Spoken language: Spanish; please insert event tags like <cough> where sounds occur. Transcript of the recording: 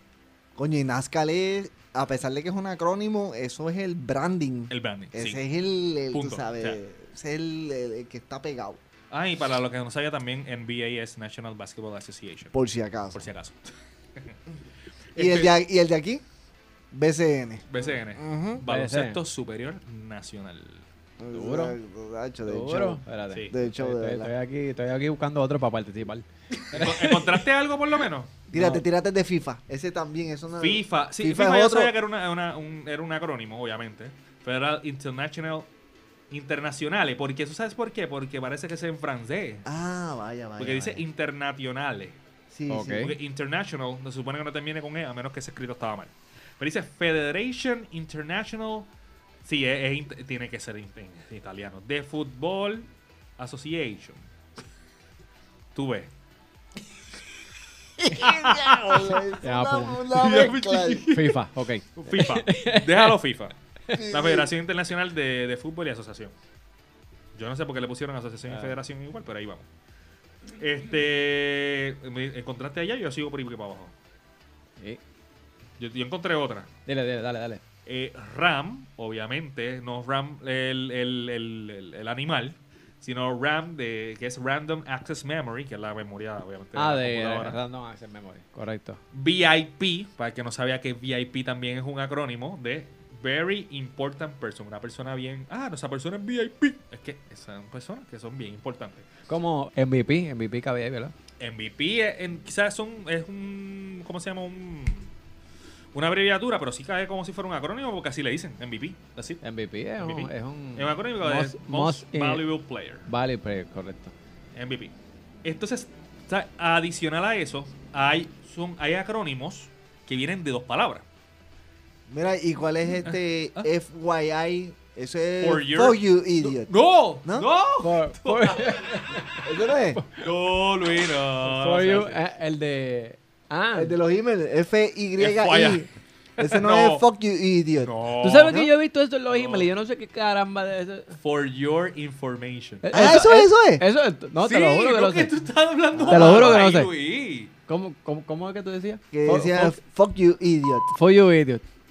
Coño, y NASCAR es. A pesar de que es un acrónimo, eso es el branding. El branding. Ese sí. es el. el, tú Punto, sabes. o sea. Ese es el, el- el que está pegado. Ah, y para lo que no sabía también, NBA es National Basketball Association. Por, Por si acaso. si acaso. <laughs> ¿Y, el Este- de, a- y el de aquí, BCN. BCN. Ujú. Baloncesto Superior Nacional. Duro. Exacto, tacho, de Duro, hecho. espérate. Sí. De hecho, de estoy, verdad. estoy aquí, estoy aquí buscando otro para participar. ¿Encon- <laughs> ¿Encontraste algo por lo menos? Tírate, No. tírate el de FIFA. Ese también, eso no. FIFA. Sí, FIFA FIFA, es yo otro. sabía que era, una- una- un, era un acrónimo, obviamente. Federal International Internacionales. Porque eso, ¿sabes por qué? Porque parece que es en francés. Ah, vaya, vaya. Porque dice vaya. internacionales. Sí, sí. Ok. Porque international se supone que no termine con E, a menos que ese escrito estaba mal. Pero dice Federation International. Sí, es- es int- tiene que ser in- en italiano. De Football Association. Tú ves. <laughs> Ya, pum. Una <laughs> pues, mezcla. FIFA, <laughs> ok. FIFA. Déjalo FIFA. La Federación Internacional de, de Fútbol y Asociación. Yo no sé por qué le pusieron asociación y federación igual, pero ahí vamos. Este. me encontraste allá y yo sigo por ahí para abajo. Sí. Yo- yo encontré otra. Dile, dile, dale, dale. Eh, Ram, obviamente, no Ram el, el- el- el- el animal, sino Ram, de, que es Random Access Memory, que es la memoria, obviamente. Ah, la de computadora. Random Access Memory. Correcto. VIP, para el que no sabía que VIP también es un acrónimo de Very Important Person, una persona bien. Ah, no, esa persona es VIP. Es que son personas que son bien importantes. Como MVP, MVP cabía, ahí, ¿verdad? MVP es- e, en- quizás son, es un. ¿Cómo se llama? Un, una abreviatura, pero sí cae como si fuera un acrónimo, porque así le dicen, MVP. Así. MVP es, Un, MVP. es un. Es un acrónimo de most, Most, most, eh, Valuable Player, Vale, pero correcto. MVP. Entonces, sa- adicional a eso, hay, son, hay acrónimos que vienen de dos palabras. Mira, ¿y cuál es este FYI? Eso es For For, your- You Idiot. <laughs> ¡No! ¡No! ¿No? ¡No, <laughs> For, for- Ah, ¿Eso no es? Luis, no! for you, O sea, eh, el de. Ah, El de los emails, FYI. F-Y-I. Ese no, <laughs> No. es Fuck You Idiot. no. tú sabes que ¿no? yo he visto esto en los emails y yo no sé qué caramba de eso. For your information. Eh, Ah, eso, eso es. Eso es. No, te lo juro que no lo sé. tú estás hablando Te lo juro mal que no ahí, sé. Luis. ¿Cómo, cómo, ¿Cómo es que tú decías? Que For- decía for- Fuck You Idiot. for you, idiot.